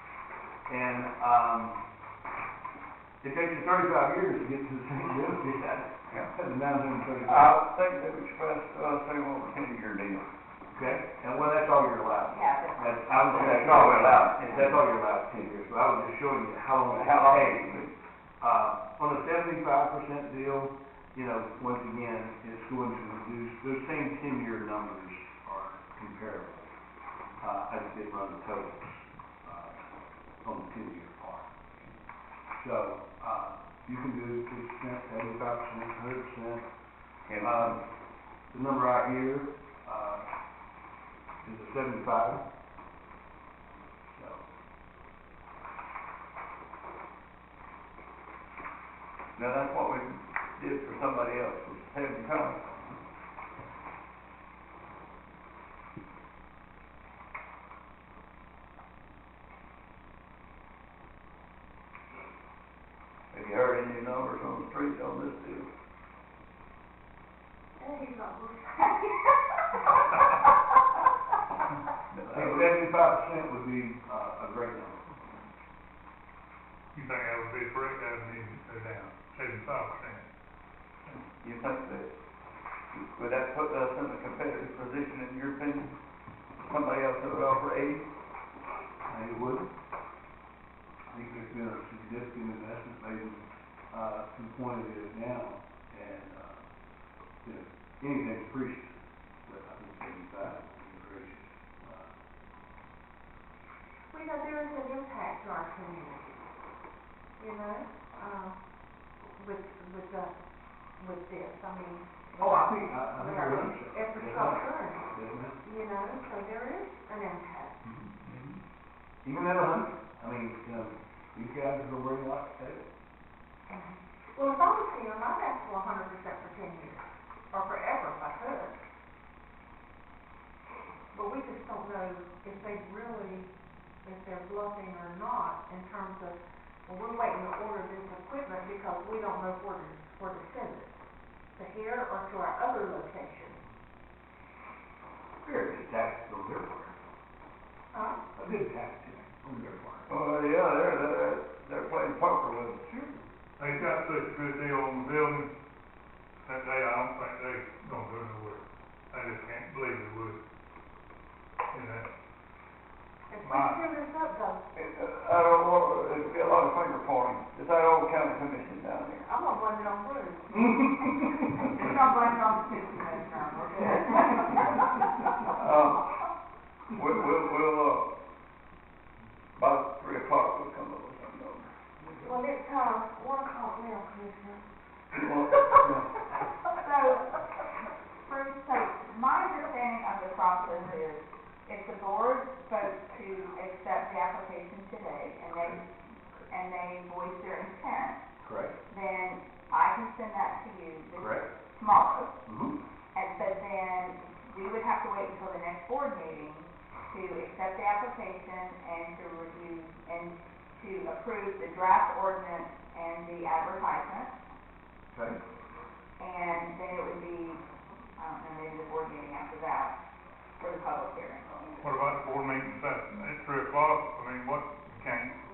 And, um, it takes you thirty-five years to get to the same benefit, that's nine hundred and thirty-five, I think they would express, uh, say, well, ten-year deal. okay? And well, that's all you're allowed. happen. That's, I was That's all we're allowed. That's all you're allowed, ten years, so I was just showing you how long it How long takes. it would- Uh, on a seventy-five percent deal, you know, once again, it's going to reduce, those same ten-year numbers are comparable. Uh, I just did run the totals, uh, on the ten-year part. So, uh, you can do fifty percent, seventy-five percent, hundred percent, And, uh, um, the number out here, uh, is a seventy-five. So, now that's what we did for somebody else, was seven times. Have you heard any numbers on the street on this deal? I think seventy-five percent would be, uh, a great number. You think that would be correct, that would be, go down, seventy-five percent. You think that, would that put us in a competitive position in your opinion? Somebody else that would offer eighty? And it would. I think there's been a significant investment made, uh, to the point it is now, and, uh, you know, anything's appreciated, but I think seventy-five would be appreciated. Uh, We know there is an impact to our community, you know, um, with, with the, with this, I mean. Oh, I think, I, I think I With our understand. infrastructure, Doesn't it? you know, so there is an impact. Even at a hundred, I mean, you know, these guys are gonna bring a lot to the table. Well, if I was here, I'd ask for a hundred percent for ten years, or forever if I could. But we just don't know if they really, if they're bluffing or not in terms of, well, we're waiting to order this equipment because we don't know where to, where to send it. To here or to our other location. Fair, it's taxed on their part, Huh? a good tax to them, on their part. Oh, yeah, they're, they're, they're playing poker with us. Sure. They got such a good deal on the building, that they, I don't think they gonna go nowhere. I just can't believe they would. You know, If we Right. send this up though, I don't want, there's a lot of finger pointing. It's that old county commission down there. I'm gonna blame it on Bruce. It's not blamed on the system this time, okay? Um, We'll, we'll, we'll, uh, about three o'clock, we'll come up with some numbers. Well, it's, uh, one o'clock now, Commissioner. Well, So, Bruce, so my understanding of the process is, if the board votes to accept the application today, and they, and they voice their intent, Correct, then I can send that to you this correct. tomorrow. Mm-hmm. And, but then, we would have to wait until the next board meeting to accept the application and to review, and to approve the draft ordinance and the advertisement. Okay. And then it would be, um, I don't know, maybe the board meeting after that for the public hearing. what about the board meeting Saturday, at three o'clock, I mean, what, you can't